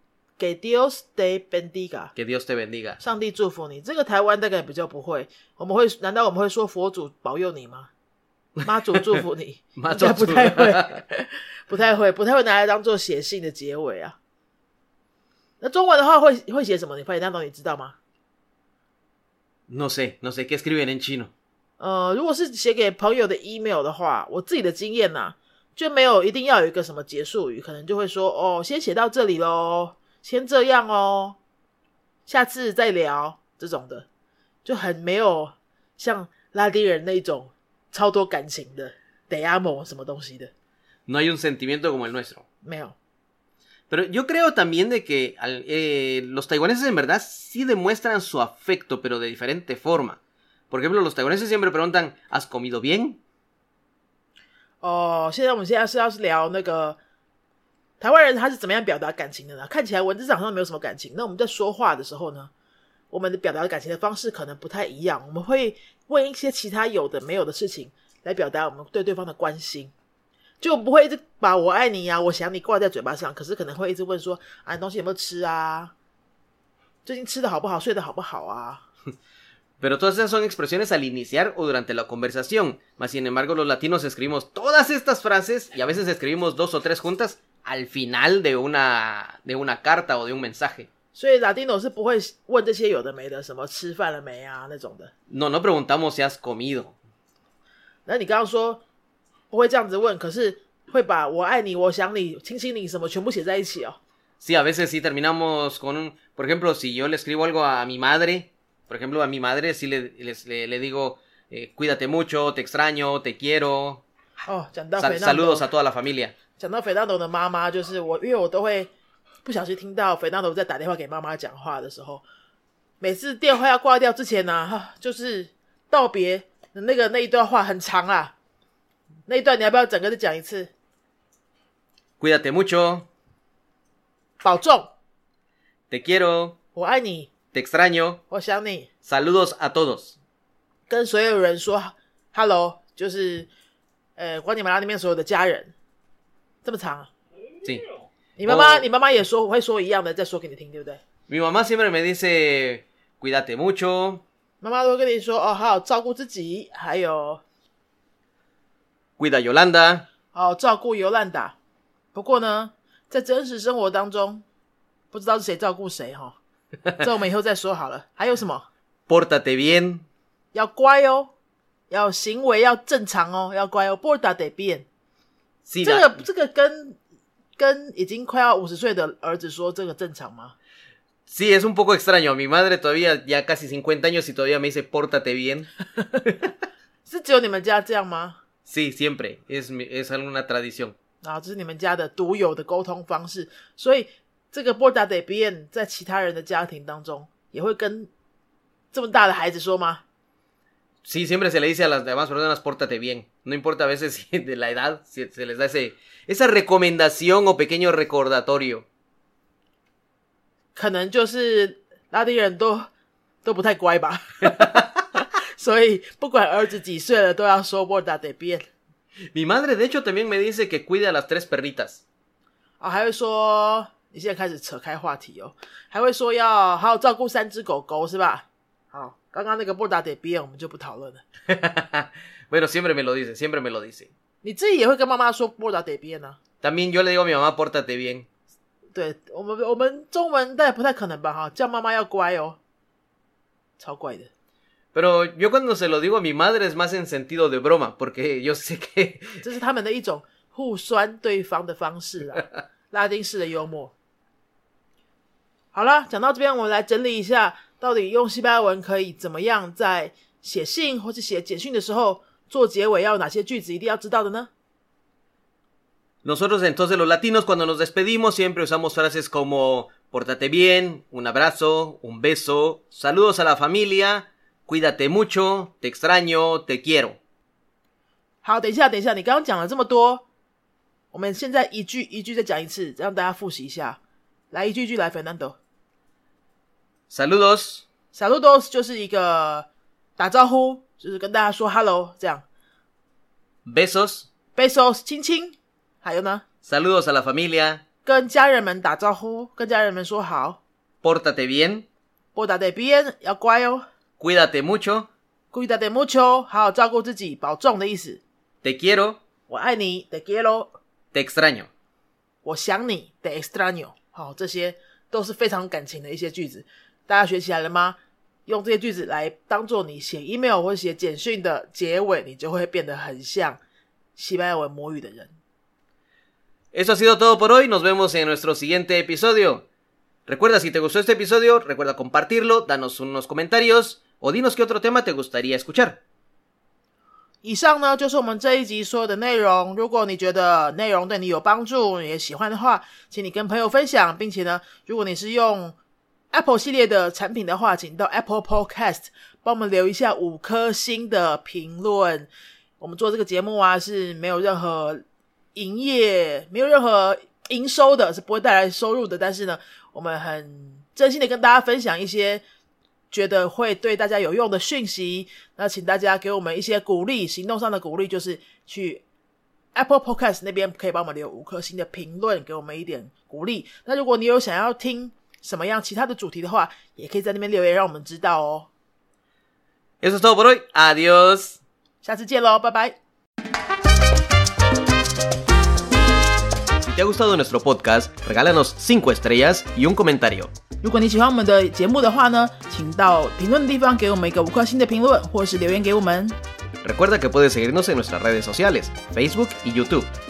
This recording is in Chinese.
Que Dios te bendiga. Que Dios te bendiga. 上帝祝福你。这个台湾大概比较不会。我们会难道我们会说佛祖保佑你吗？妈祖祝福你。妈祖不太会，不太会，不太会拿来当做写信的结尾啊。那中文的话会会写什么？你发现那种你知道吗？No sé, no sé qué escriben en chino. 呃，如果是写给朋友的 email 的话，我自己的经验呐。就没有一定要有一个什么结束语，可能就会说哦，先写到这里喽，先这样哦，下次再聊这种的，就很没有像拉丁人那种超多感情的得阿某什么东西的。No hay un sentimiento como el nuestro. 没有。Pero yo creo también de que eh, los taiwaneses en verdad sí demuestran su afecto, pero de diferente forma. Por ejemplo, los taiwaneses siempre preguntan, ¿has comido bien? 哦，现在我们现在是要是聊那个台湾人他是怎么样表达感情的呢？看起来文字上好像没有什么感情。那我们在说话的时候呢，我们的表达感情的方式可能不太一样。我们会问一些其他有的没有的事情来表达我们对对方的关心，就不会一直把我爱你呀、我想你挂在嘴巴上，可是可能会一直问说啊，东西有没有吃啊？最近吃的好不好？睡得好不好啊？Pero todas esas son expresiones al iniciar o durante la conversación. Mas sin embargo, los latinos escribimos todas estas frases y a veces escribimos dos o tres juntas al final de una, de una carta o de un mensaje. No, no preguntamos si has comido. 那你刚刚说不会这样子问，可是会把我爱你、我想你、亲亲你什么全部写在一起哦。Sí, a veces sí terminamos con un, por ejemplo, si yo le escribo algo a mi madre, por ejemplo, a mi madre sí le, les, le, le digo, eh, cuídate mucho, te extraño, te quiero. Oh, Sa saludos a toda la familia. 讲到 Fernando 的妈妈，就是我，因为我都会不小心听到 Fernando 在打电话给妈妈讲话的时候，每次电话要挂掉之前呢、啊，就是道别那个那一段话很长啦，那一段你要不要整个再讲一次？Cuídate mucho，保重，Te quiero，我爱你。Te extraño. 我想你，Saludos a todos. 跟所有人说 “hello”，就是呃瓜地马拉那边所有的家人，这么长、啊。Sí. 你妈妈，哦你妈妈也说会说一样的，再说给你听，对不对？Mi mamá siempre me dice, cuídate mucho, 妈妈都会跟你说哦，好好照顾自己，还有 cuida a Yolanda. 好好照顾尤兰达。不过呢，在真实生活当中，不知道是谁照顾谁哈、这我们以后再说好了。还有什么？？Portate bien. 要乖哦，要行为要正常哦，要乖哦，Portate。bien，这个这个跟跟已经快要五十岁的儿子说这个正常吗？sí, es un poco extraño. Mi madre todavía ya casi 50 años y todavía me dice, pórtate bien. 是只有你们家这样吗？Sí, siempre. Es, es alguna tradición. 然后这是你们家的独有的沟通方式，所以这个 Borda 得 b i 在其他人的家庭当中也会跟这么大的孩子说吗？Sí, siempre se le dice a las demás personas pórtate bien. No importa a veces si de la edad, si se les da ese, esa recomendación o pequeño recordatorio. 可能就是拉丁人都都不太乖吧，所以不管儿子几岁了，都要说 “Borda de bien”。Mi madre de hecho también me dice que cuide a las tres perritas. Ah, 啊，还会说。你现在开始扯开话题哦，还会说要好好照顾三只狗狗是吧？好，刚刚那个波达得变我们就不讨论了。bueno, siempre me lo dice, siempre me lo dice. 你自己也会跟妈妈说波达得变呢？También yo le digo a mi mamá, pórtate bien. 对我们，我们中文但不太可能吧？哈，叫妈妈要乖哦，超怪的。Pero yo cuando se lo digo a mi madre es más en sentido de broma, porque yo sé que 这是他们的一种互酸对方的方式啊，拉丁式的幽默。好了，讲到这边，我们来整理一下，到底用西班牙文可以怎么样在写信或是写简讯的时候做结尾，要有哪些句子一定要知道的呢？nosotros entonces los latinos cuando nos despedimos siempre usamos frases como pórtate bien, un abrazo, un beso, saludos a la familia, cuídate mucho, te extraño, te quiero. 好，等一下，等一下，你刚刚讲了这么多，我们现在一句一句再讲一次，让大家复习一下。来一句句来，Fernando。Saludos。Saludos 就是一个打招呼，就是跟大家说 hello 这样。Besos。Besos 亲亲。还有呢？Saludos a la familia。跟家人们打招呼，跟家人们说好。Pórtate bien。Pórtate bien 要乖哦。Cuídate mucho。Cuídate mucho 好好照顾自己，保重的意思。Te quiero。我爱你，Te quiero。Te extraño。我想你，Te extraño。好、哦，这些都是非常感情的一些句子，大家学起来了吗？用这些句子来当做你写 email 或写简讯的结尾，你就会变得很像西班牙文母语的人。Eso ha sido todo por hoy. Nos vemos en nuestro siguiente episodio. Recuerda, si te gustó este episodio, recuerda compartirlo, danos unos comentarios o dinos qué otro tema te gustaría escuchar. 以上呢就是我们这一集所有的内容。如果你觉得内容对你有帮助，也喜欢的话，请你跟朋友分享，并且呢，如果你是用 Apple 系列的产品的话，请到 Apple Podcast 帮我们留一下五颗星的评论。我们做这个节目啊是没有任何营业、没有任何营收的，是不会带来收入的。但是呢，我们很真心的跟大家分享一些觉得会对大家有用的讯息，那请大家给我们一些鼓励，行动上的鼓励就是去 Apple Podcast 那边可以帮我们留五颗星的评论，给我们一点鼓励。那如果你有想要听什么样其他的主题的话，也可以在那边留言让我们知道哦。Eso es todo por hoy. Adiós. 下次见喽，拜拜。te ha gustado nuestro podcast, regálanos 5 estrellas y un comentario. 如果你喜欢我们的节目的话呢，请到评论的地方给我们一个五颗星的评论，或是留言给我们。Recuerda que puedes seguirnos en nuestras redes sociales, Facebook y YouTube.